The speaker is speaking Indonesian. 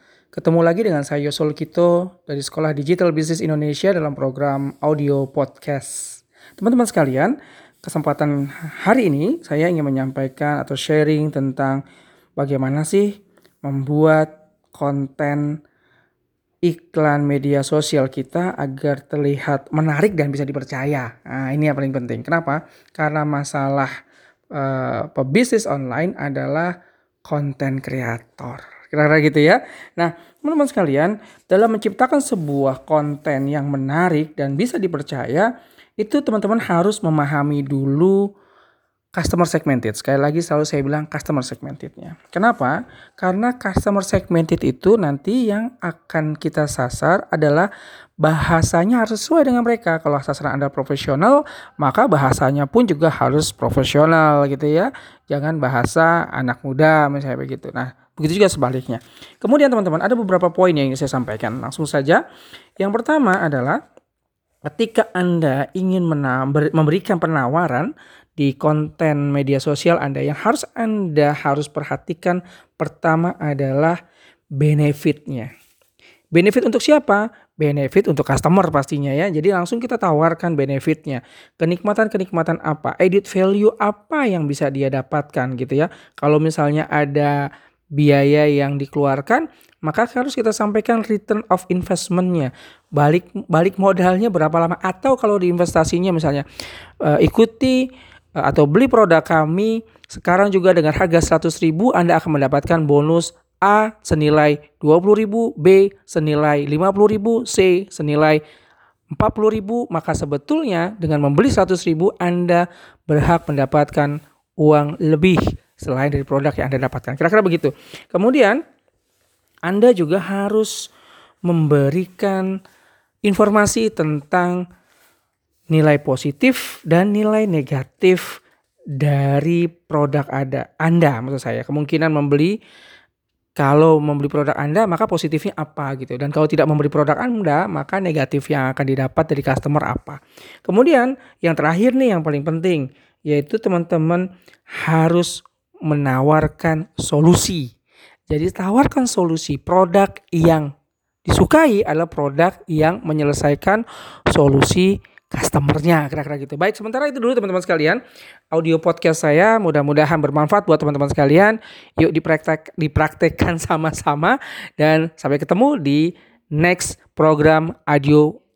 Ketemu lagi dengan saya Yosol Kito dari Sekolah Digital Business Indonesia dalam program audio podcast. Teman-teman sekalian, kesempatan hari ini saya ingin menyampaikan atau sharing tentang bagaimana sih membuat konten iklan media sosial kita agar terlihat menarik dan bisa dipercaya. Nah, ini yang paling penting. Kenapa? Karena masalah uh, pebisnis online adalah konten kreator. Kira-kira gitu ya. Nah, teman-teman sekalian, dalam menciptakan sebuah konten yang menarik dan bisa dipercaya, itu teman-teman harus memahami dulu customer segmented. Sekali lagi selalu saya bilang customer segmentednya. Kenapa? Karena customer segmented itu nanti yang akan kita sasar adalah bahasanya harus sesuai dengan mereka. Kalau sasaran Anda profesional, maka bahasanya pun juga harus profesional gitu ya. Jangan bahasa anak muda misalnya begitu. Nah, begitu juga sebaliknya. Kemudian teman-teman, ada beberapa poin yang ingin saya sampaikan. Langsung saja. Yang pertama adalah ketika Anda ingin memberikan penawaran di konten media sosial Anda yang harus Anda harus perhatikan pertama adalah benefitnya. Benefit untuk siapa? Benefit untuk customer pastinya ya. Jadi langsung kita tawarkan benefitnya. Kenikmatan-kenikmatan apa? Edit value apa yang bisa dia dapatkan gitu ya. Kalau misalnya ada biaya yang dikeluarkan, maka harus kita sampaikan return of investmentnya. Balik balik modalnya berapa lama? Atau kalau di investasinya misalnya uh, ikuti Eh, atau beli produk kami sekarang juga dengan harga 100.000 Anda akan mendapatkan bonus A senilai 20.000, B senilai 50.000, C senilai 40.000, maka sebetulnya dengan membeli 100.000 Anda berhak mendapatkan uang lebih selain dari produk yang Anda dapatkan. Kira-kira begitu. Kemudian Anda juga harus memberikan informasi tentang nilai positif dan nilai negatif dari produk ada Anda maksud saya kemungkinan membeli kalau membeli produk Anda maka positifnya apa gitu dan kalau tidak membeli produk Anda maka negatif yang akan didapat dari customer apa. Kemudian yang terakhir nih yang paling penting yaitu teman-teman harus menawarkan solusi. Jadi tawarkan solusi produk yang disukai adalah produk yang menyelesaikan solusi customernya kira-kira gitu. Baik, sementara itu dulu teman-teman sekalian. Audio podcast saya mudah-mudahan bermanfaat buat teman-teman sekalian. Yuk dipraktek dipraktekkan sama-sama dan sampai ketemu di next program audio